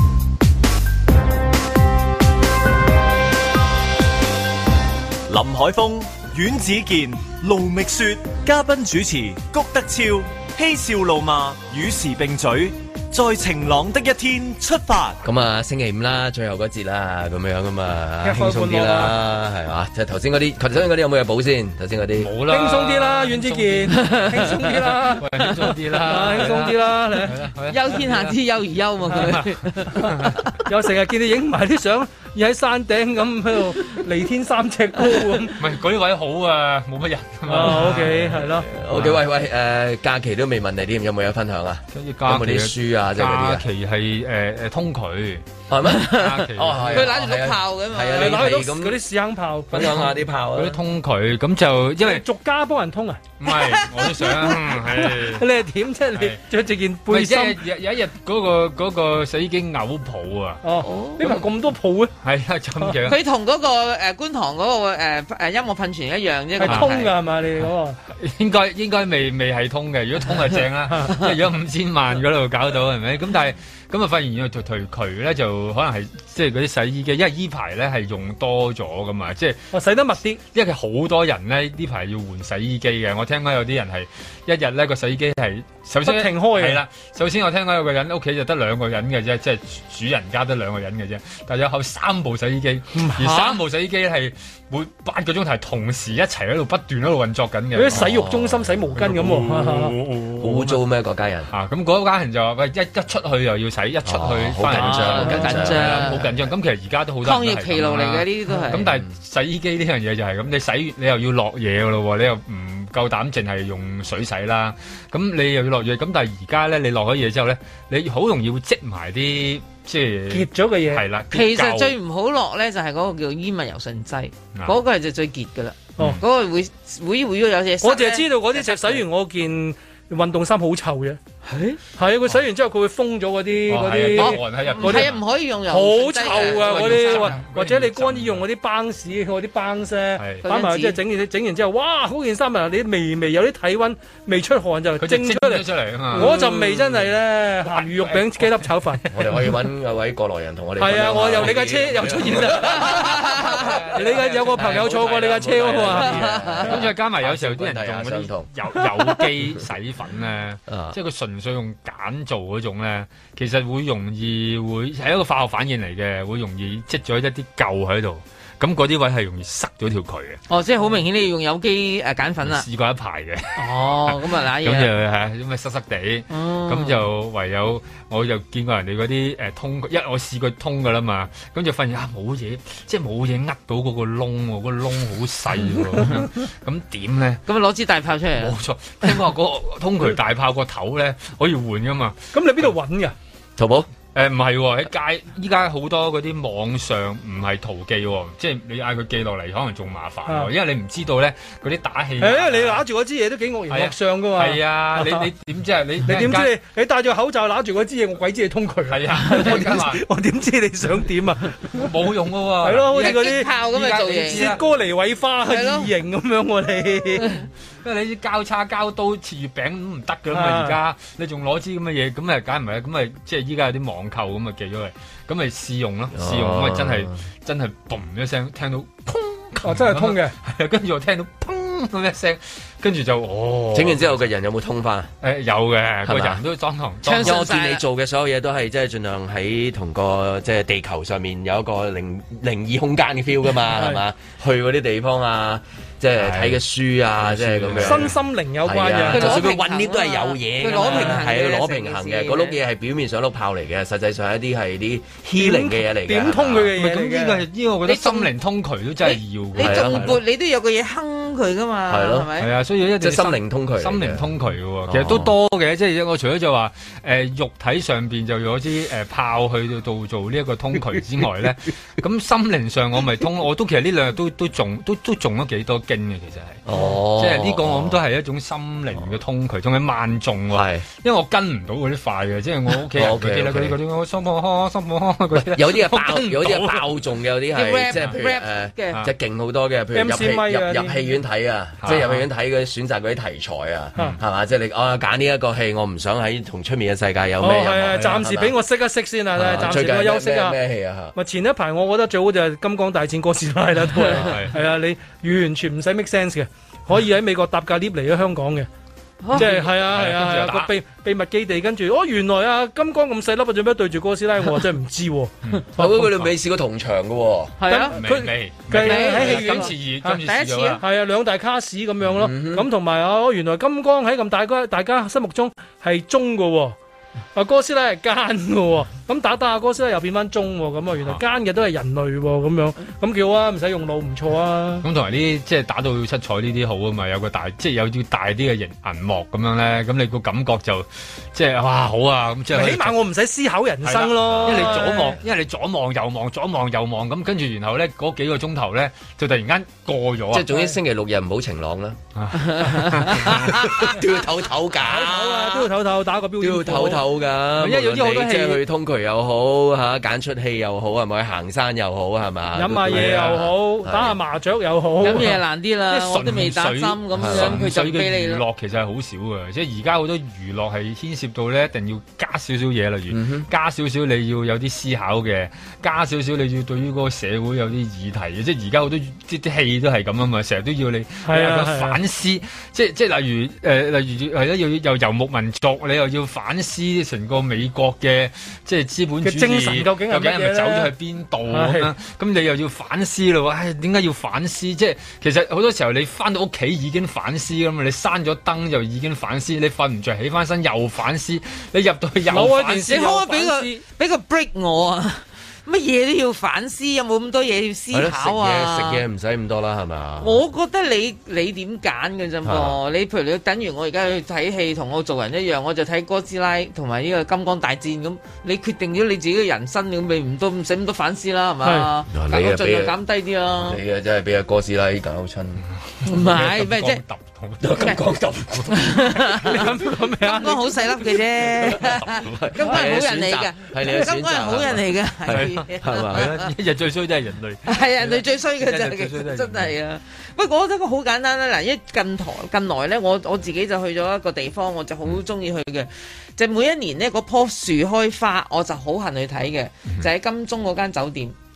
林海峰、阮子健、卢觅雪，嘉宾主持谷德超，嬉笑怒骂，与时并举，在晴朗的一天出发。咁啊，星期五啦，最後嗰節啦，咁樣咁啊，一輕開鬆啲半落啊啦，係嘛？即係頭先嗰啲，頭先嗰啲有冇嘢補先？頭先嗰啲冇輕鬆啲啦，阮之健，輕鬆啲啦，輕鬆啲啊啦，輕鬆啲啦，憂天下之憂而憂嘛佢。你又成日見你影埋啲相，而喺山頂咁喺度離天三尺高咁。唔係嗰啲位好啊，冇乜人啊嘛。哦，OK，係咯。 OK，喂喂，誒假期都未問你添，有冇嘢分享啊？有冇啲書啊？即係嗰啲假啊？期係誒誒通渠係咩？假期哦係啊佢揦住碌炮㗎嘛係啊，你你攞係去咁嗰啲屎坑炮，分享下啲炮啊嗰啲通渠，咁就因為逐家幫人通啊！唔係我都想 係你係點啫？你着住件喂背心，即係有有一日嗰個嗰個洗衣機嘔泡啊！哦，呢排咁多鋪啊！係啊，咁 樣。佢同嗰個誒觀塘嗰個誒誒音樂噴泉一樣啫，係通㗎係嘛？你哋嗰個應該應該未未係通嘅，如果通就正啦，因為如果五 千萬嗰度搞到係咪？咁但係咁啊，發現原來做退渠咧就可能係即係嗰啲洗衣機，因為依排咧係用多咗噶嘛，即係我哦洗得密啲，因為好多人咧呢排要換洗衣機嘅，我聽講有啲人係一日咧個洗衣機係首先不停開嘅係啦，首先我聽講有個人屋企就得兩個人嘅啫，即係主人家得兩個人嘅啫，但係有後三部洗衣機，嗯而三部洗衣機係每八個鐘頭係同時一齊喺度不斷喺度運作緊嘅，嗰啲洗浴中心洗毛巾咁喎。好污糟咩？嗰家人啊，咁嗰家人就話：喂，一一出去又要洗，一出去哦好翻嚟緊張就緊張係啦好緊張。咁其實而家都好多人都係咁啦抗疫疲勞嚟嘅呢啲都哎係咁但係洗衣機呢樣嘢就係咁，你洗完你又要落嘢㗎咯喎，你又唔夠膽淨係用水洗啦。咁你又要落嘢，咁但係而家咧，你落咗嘢之後咧，你好容易會積埋啲即係結咗嘅嘢。係啦，結其實構最唔好落咧就係嗰個叫衣物柔順劑，啊嗰個係就最結噶啦。哦嗰個會會會有嘢。我淨係知道嗰啲就洗完我件運動衫好臭嘅。係係啊！哦佢洗完之後佢會封咗嗰啲哦係嗰啊啲啲汗喺入邊嗰係啊，啲唔可以用油好臭啊！嗰啲哦或哇！或者啊你乾衣用嗰啲班屎嗰啲班咧，擺埋啊即係整完整完之後，哇！嗰件衫啊，你微微有啲體温，未出汗就佢就蒸蒸出咗嚟出嚟啊嘛。嗰陣味真係咧，鹹魚肉餅雞粒炒飯。我哋可以揾有位過來人同我哋係啊！我有又你架車又出現 啦，你嘅有個朋友坐過你架車啊喎嘛，咁再加埋有時候啲人用嗰啲有 有機洗粉咧，即係佢純粹用鹼做嗰種咧，其實會容易會係一個化學反應嚟嘅，會容易積咗一啲舊喺度。咁嗰啲位係容易塞咗條渠嘅。哦，即係好明顯你要用有機誒揀粉啦。試過一排嘅。哦，咁嗯啊，嗱咁嘢就 啦。係因為濕濕地，哦咁就唯有我就見過人哋嗰啲誒通，一我試過通噶啦嘛，咁就發現啊冇嘢，即係冇嘢呃到嗰個窿喎，嗰個窿好細喎，咁 點咧？咁攞支大炮出 嚟。冇錯，聽講個通渠大炮個頭咧可以換噶嘛？咁你邊度揾㗎？ 淘寶？誒唔係喎，喺街依家好多嗰啲網上唔係淘寄喎，即係你嗌佢寄落嚟，可能仲麻煩啊喎，因為你唔知道咧嗰啲打氣。誒，你揦住嗰支嘢都幾惡係啊言惡相噶嘛？啊係啊，你你點知啊？你你點知你你戴住口罩揦住嗰支嘢，我鬼知你通渠係啊！ 我點知你想點啊？冇用噶 喎係 咯，好似嗰啲擊炮咁啊做嘢切哥尼韋花係咯異形咁樣喎你。因為你啲交叉交刀切月餅都唔得噶嘛，啊而家你仲攞支咁嘅嘢，咁咪梗係唔係啦？咁咪即係依家有啲網購咁咪寄咗嚟，咁咪試用咯，哦試用咁咪真係真係嘣一聲，聽到砰哦，真係通嘅。 係啊，跟住我聽到砰咁一聲，跟住就哦，整完之後個人有冇通啊翻？誒有嘅，個係嘛人都當堂因當為我見你做嘅所有嘢都係即係盡量喺同個即係地球上面有一個靈靈異空間嘅 feel 噶嘛，係係嘛？去嗰啲地方啊，即係睇嘅書啊，即係咁樣。身心靈有關係啊嘅，就算佢混 lift 都係有嘢㗎嘛，係啊攞平衡嘅。嗰碌嘢係表面上碌炮嚟嘅，實際上係一啲係啲 healing 嘅嘢嚟嘅。點通佢嘅咁嘢嚟嘅呢個係呢個，我覺得心靈通渠都真係要㗎。啊你仲啊撥你都有個嘢坑佢噶嘛？係咯係，咪？係啊，所以一定即係心要靈通渠嚟嘅心靈通渠嘅喎，其實都多嘅，即係我除咗就話誒肉體上邊就有支誒炮去到度做呢一個通渠之外咧，咁心靈上我咪通，我都其實呢兩日都都中都都中咗幾多經嘅，其實係，哦即係呢個我諗都係一種心靈嘅通渠，仲係萬眾喎，因為我跟唔到嗰啲快嘅，即係我屋企人嗰啲咧，哦，OK，OK 嗰啲嗰啲我心抱康心抱康嗰啲 呢，有啲係爆，我跟唔到有啲係爆中嘅，有啲啲係 rap- 即係譬如 rap 誒，嘅即係勁好多嘅，譬如入 MC 戲咪啊入入啲戲院睇啊，嚇即係入戲院睇嗰啲選擇嗰啲題材啊嗯，係嘛？即係你我揀呢一個戲，我唔想喺同出面嘅世界有咩哦，係啊，任何暫時俾我識一識先啊，啊暫最時近俾我休息啊。咩咩戲啊咪前一排我覺得最好就係《金剛大戰哥 斯拉》啦，都係係啊，你完全唔使 make sense 嘅，可以喺美國搭架 lift 嚟咗香港嘅。即係係啊係啊係跟住就啊打個秘秘密基地，跟住哦原來啊金剛咁細粒啊，做咩對住哥斯拉？我真係唔知喎。我覺得佢哋未試過同場嘅喎，係啊咁佢未計未喺戲院今次二今次試咗啦係啊，兩大卡士咁樣咯。咁同埋啊，原來金剛喺咁大家大家心目中係忠嘅喎。啊，哥斯拉係奸嘅喎，咁打打下哥斯拉又變翻忠喎，咁啊原來奸嘅都係人類喎，咁樣咁叫啊，唔使用腦唔錯啊。咁同埋啲即係打到七彩呢啲好啊嘛，有個大即係有啲大啲嘅銀銀幕咁樣咧，咁你個感覺就即係哇好啊咁即係。起碼我唔使思考人生咯，因為你左望，因為你左望右望，左望右望咁，跟住然後咧嗰幾個鐘頭咧，就突然間過咗啊！即係總之星期六日唔好晴朗 啦， 都要唞唞㗎，啊都要唞唞打個啊標啊都點要符唞唞㗎。因為有啲好多無論你即係戲去通渠又好嚇，揀出戲又好，係咪去行山又好，係啊嘛？飲下嘢又好，打下麻雀又好，飲嘢難啲啦即係我都未打純針粹啊咁樣佢就純粹嘅俾你娛啦樂其實係好少嘅，即係而家好多娛樂係牽涉到咧，一定要加少少嘢，例如、嗯加少少你要有啲思考嘅，加少少你要對於嗰個社會有啲議題嘅，即係而家好多即啲戲都係咁啊嘛，成日都要你係啊你有個係啊反思，即係即係例如誒、呃例如係啦，要又遊牧民族，你又要反思成個美國嘅即係資本主義嘅精神究竟係乜嘢究咧咪走咗去邊度咁樣係？咁你又要反思咯喎，唉，點解要反思？即係其實好多時候你翻到屋企已經反思咁嘛，你閂咗燈又已經反思，你瞓唔着起翻身又反思，你入到去又冇啊反思，你可唔又可以反俾思個俾個 break 我啊？ 乜嘢都要反思，有冇咁多嘢要係思咯，食考嘢啊？食嘢唔使咁多啦，係嘛？我覺得你你點揀嘅啫啊噃？你譬如你等於我而家去睇戲，同我做人一樣，我就睇哥斯拉同埋呢個金剛大戰咁。你決定咗你自己嘅人生，咁你唔多唔使咁多反思啦，係嘛？係但你啊我盡俾量減低啲啦。你啊，真係俾阿哥斯拉搞親， 唔係，咩啫？咁講揼。啊金剛好細粒嘅啫，金剛係好人嚟嘅，係你嘅選擇金剛係好人嚟嘅，係係嘛？係啦一日最衰都係人類。係啊，你最衰嘅真啫，係其最衰都係實咁真係啊！不過我覺得個好簡單啦，嗱，一近台近來咧，我我自己就去咗一個地方，我就好中意去嘅，就每一年呢，嗰棵樹開花，我就好恨去睇嘅，就喺金鐘嗰間酒哦店，